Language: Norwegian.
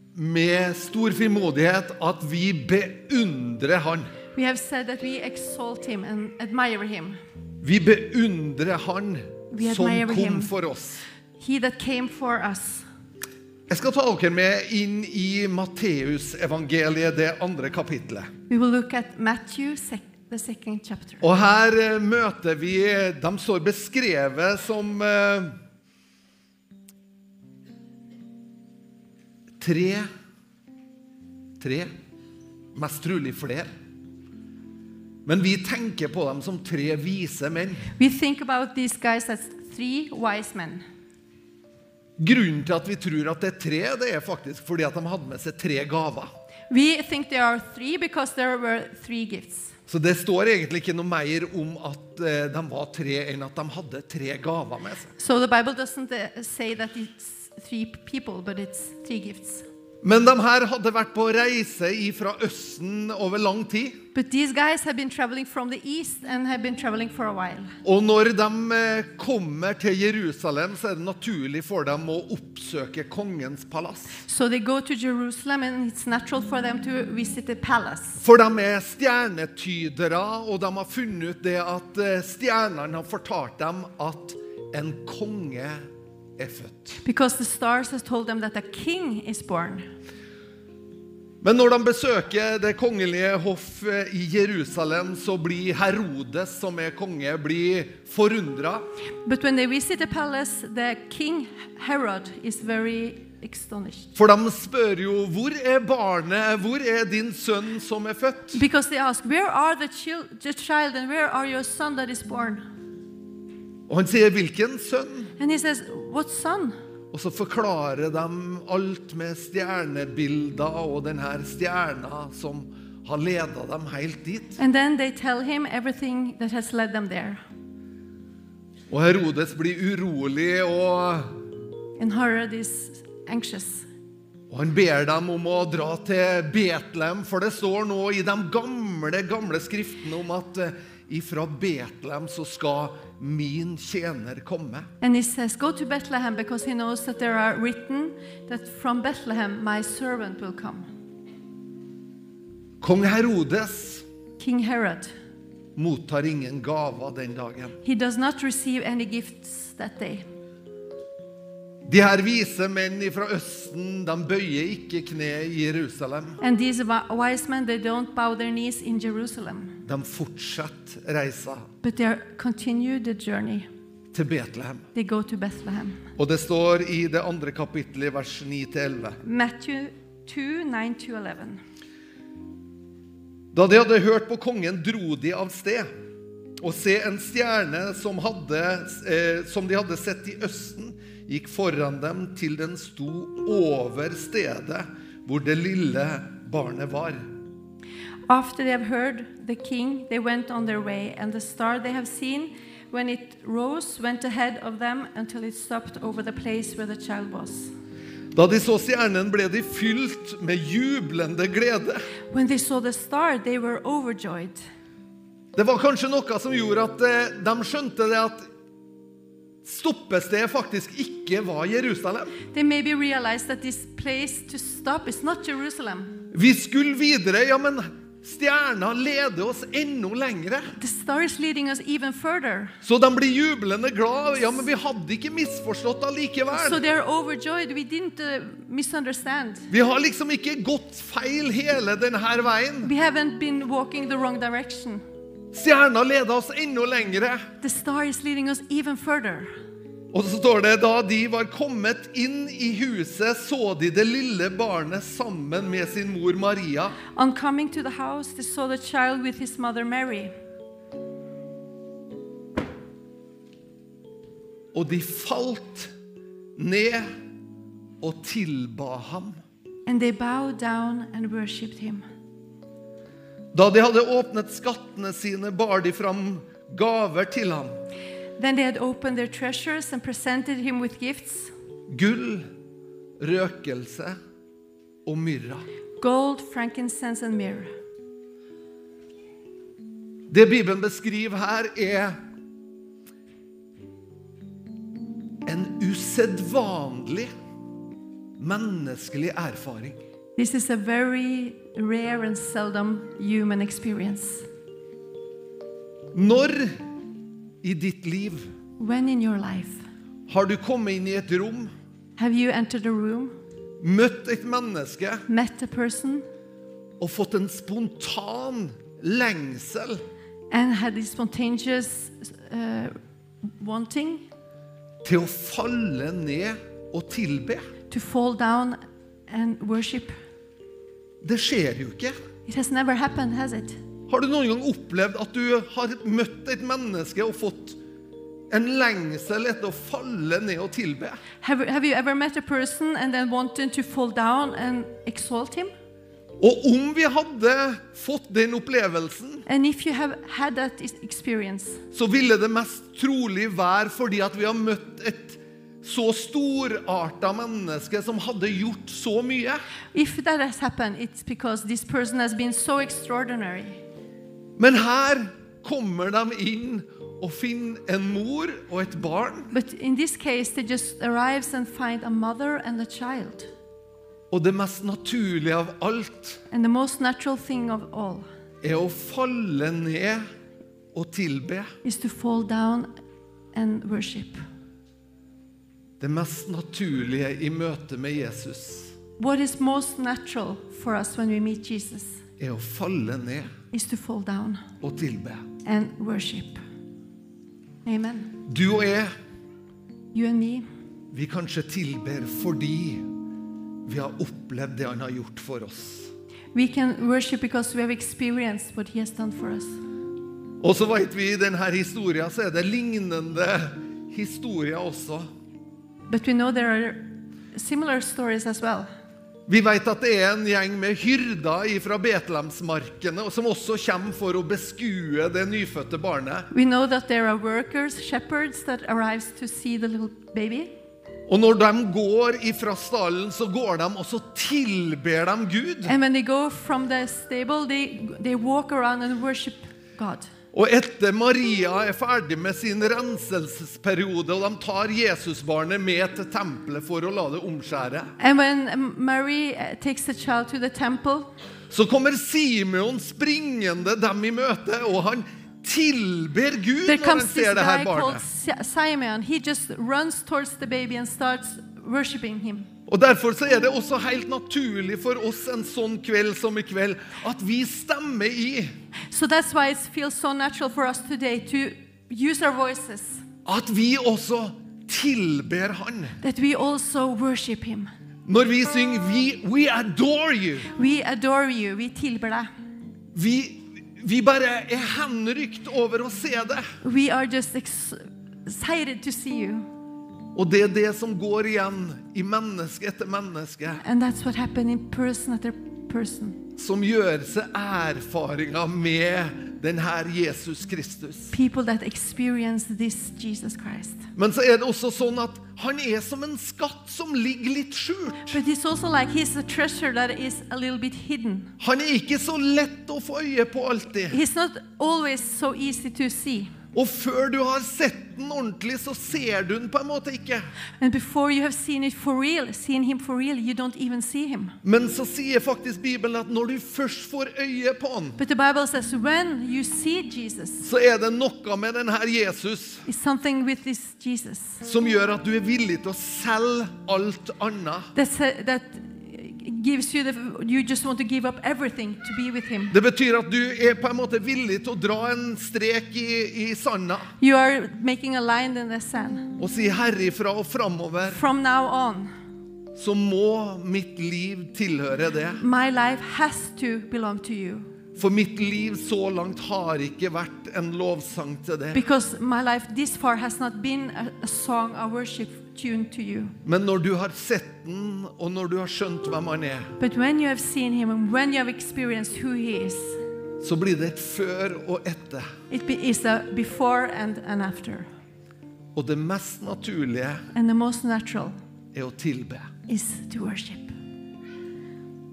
med stor frimodighet at vi beundrer Han. We have said that we exalt him and admire him. Vi beundrer Han We som admire kom him. for oss. He that came for us. Jeg skal ta dere med inn i Matteusevangeliet, det andre kapitlet. We will look at Matthew, sec- the second chapter. Og her eh, møter vi De står beskrevet som eh, Tre Tre. Mest trolig flere. Men vi tenker på dem som tre vise menn. We think about these guys as three wise men. Grunnen til at vi tror at det er tre, det er faktisk fordi at de hadde med seg tre gaver. We think there are three because there were three gifts. Så det står egentlig ikke noe mer om at eh, de var tre, enn at de hadde tre gaver med seg. So the Bible doesn't uh, say that it's three people, but it's three gifts. Men de her hadde vært på reise fra Østen over lang tid. But these guys have been traveling from the east and have been traveling for a while. Og når de eh, kommer til Jerusalem, så er det naturlig for dem å oppsøke kongens palass. So they go to Jerusalem and it's natural for them to visit the palace. For de er stjernetydere, og de har funnet ut det at eh, stjernene har fortalt dem at en konge er født. Because the stars has told them that a king is born. Men når de besøker det kongelige hoff eh, i Jerusalem, så blir Herodes, som er konge, blir forundra. But when they visit the palace, the king Herod is very astonished. For de spør jo hvor er barnet, hvor er din sønn som er født? Because they ask, Where are the, chil- the child and where are your son that is born? Og han sier hvilken sønn? And he says, What son? Og så forklarer de alt med stjernebilder og den her stjerna som har leda dem helt dit. And then they tell him everything that has led them there. Og Herodes blir urolig, og, And Herod is anxious. og han ber dem om å dra til Betlehem, for det står nå i de gamle, gamle skriftene om at eh, ifra Betlehem så skal min tjener komme. And he says, Go to Bethlehem because he knows that there are written that from Bethlehem my servant will come. Kong Herodes King Herod. mottar ingen gaver den dagen. He does not receive any gifts that day. De her vise menn fra Østen, de bøyer ikke kne i Jerusalem. And these wi- wise men, they don't bow their knees in Jerusalem, De fortsetter reisa but they are- continue the journey. til Betlehem. They go to Bethlehem. Og det står i det andre kapittelet, vers 9-11. Matthew 2 9 to 11. Da de hadde hørt på kongen, dro de av sted. Og se, en stjerne som, hadde, eh, som de hadde sett i Østen, gikk foran dem til den sto over stedet hvor det lille barnet var. After they have heard the king, they went on their way, and the star they have seen when it rose went ahead of them until it stopped over the place where the child was. Da de så stjernen, ble de fylt med jublende glede. When they saw the star, they were overjoyed. Det var kanskje noe som gjorde at eh, de skjønte det at stoppestedet faktisk ikke var Jerusalem. They maybe realized that this place to stop is not Jerusalem. Vi skulle videre, ja, men stjerna leder oss enda lengre. The star is leading us even further. Så de blir jublende glad. Ja, men vi hadde ikke misforstått So allikevel. they are overjoyed. We didn't uh, misunderstand. Vi har liksom ikke gått feil hele denne veien. We haven't been walking the wrong direction. Stjerna leda oss enda lengre. The star is leading us even further. Og så står det da de var kommet inn i huset, så de det lille barnet sammen med sin mor Maria. On coming to the house, they saw the child with his mother Mary, Og de falt ned og tilba ham. and they bowed down and worshipped him. Da de hadde åpnet skattene sine, bar de fram gaver til ham. Then they had opened their treasures and presented him with gifts Gull, røkelse og myrra. gold, frankincense, and myrrh. Det Bibelen beskriver her, er en us usedvanlig menneskelig erfaring. This is a very rare and seldom human experience. Når i ditt liv When in your life har du kommet inn i et rom, have you entered a room, møtt et menneske met a person, og fått en spontan lengsel and had this spontaneous uh, wanting til å falle ned og tilbe? to fall down and worship? Det skjer jo ikke. It has never happened, has it? Har du noen gang opplevd at du har møtt et menneske og fått en lengsel etter å falle ned og tilbe? Have, have you ever met a person and then wanted to fall down and exalt him? Og om vi hadde fått den opplevelsen, And if you have had that is- experience, så ville det mest trolig være fordi at vi har møtt et så storarta menneske som hadde gjort så mye. if that has happened, it's because this person has been so extraordinary. Men her kommer de inn og finner en mor og et barn, But in this case, they just arrives and find a mother and a child. og det mest naturlige av alt And the most natural thing of all er å falle ned og tilbe. is to fall down and worship. Det mest naturlige i møte med Jesus What is most natural for us when we meet Jesus er å falle ned is to fall down og tilbe. and worship. Amen. Du og jeg You and me, vi kanskje tilber fordi vi har opplevd det han har gjort for oss. we can worship because we have experienced what He has done for us. Og så vet vi i denne historien så er det lignende historier også. But we know there are similar stories as well. Vi vet at det er en gjeng med hyrder fra Betlehemsmarkene og som også kommer for å beskue det nyfødte barnet. We know that there are workers, shepherds that arrives to see the little baby. Og når de går ifra stallen, så går de og så tilber de Gud. And when they go from the stable, they, they walk around and worship God. Og etter Maria er ferdig med sin renselsesperiode, og de tar Jesusbarnet med til tempelet for å la det omskjære, And when um, Mary uh, takes the child to the temple, Så kommer Simeon springende dem i møte, og han tilber Gud there når han comes this ser det her guy called barnet. Si- Simon. He just runs towards the baby and starts worshiping him. Og Derfor så er det også helt naturlig for oss en sånn kveld som i kveld at vi stemmer i So that's why it feels so natural for us today to use our voices, at vi også tilber Han. that we also worship him. Når vi synger vi, 'We adore you', We adore you. Vi tilber deg. vi, vi bare er henrykt over å se det. We are just ex excited to see you. Og det er det som går igjen i menneske etter menneske, And that's what happened in person after person. som gjør seg erfaringer med denne Jesus Kristus. people that experience this Jesus Christ. Men så er det også sånn at han er som en skatt som ligger litt skjult. But it's also like he's a treasure that is a little bit hidden. Han er ikke så lett å få øye på alltid. He's not always so easy to see. Og før du har sett den ordentlig, så ser du den på en måte ikke. And before you have seen it for real, seen him for real, you don't even see him. Men så sier faktisk Bibelen at når du først får øye på han, But the Bible says when you see Jesus, så er det noe med denne Jesus it's something with this Jesus som gjør at du er villig til å selge alt annet. that sa- that gives you the you just want to give up everything to be with him. Det betyr at du er på en måte villig til å dra en strek i, i sanda You are making a line in the sand. og si herifra og framover, From now on, så må mitt liv tilhøre det. my life has to belong to you. For mitt liv så langt har ikke vært en lovsang til det. Because my life this far has not been a, a song of worship tuned to you. Men når du har sett den, og når du har skjønt hvem han er, But when you have seen him and when you have experienced who he is, så blir det et før og etter. it be, is a before and an after. Og det mest naturlige And the most natural er å tilbe. is to worship.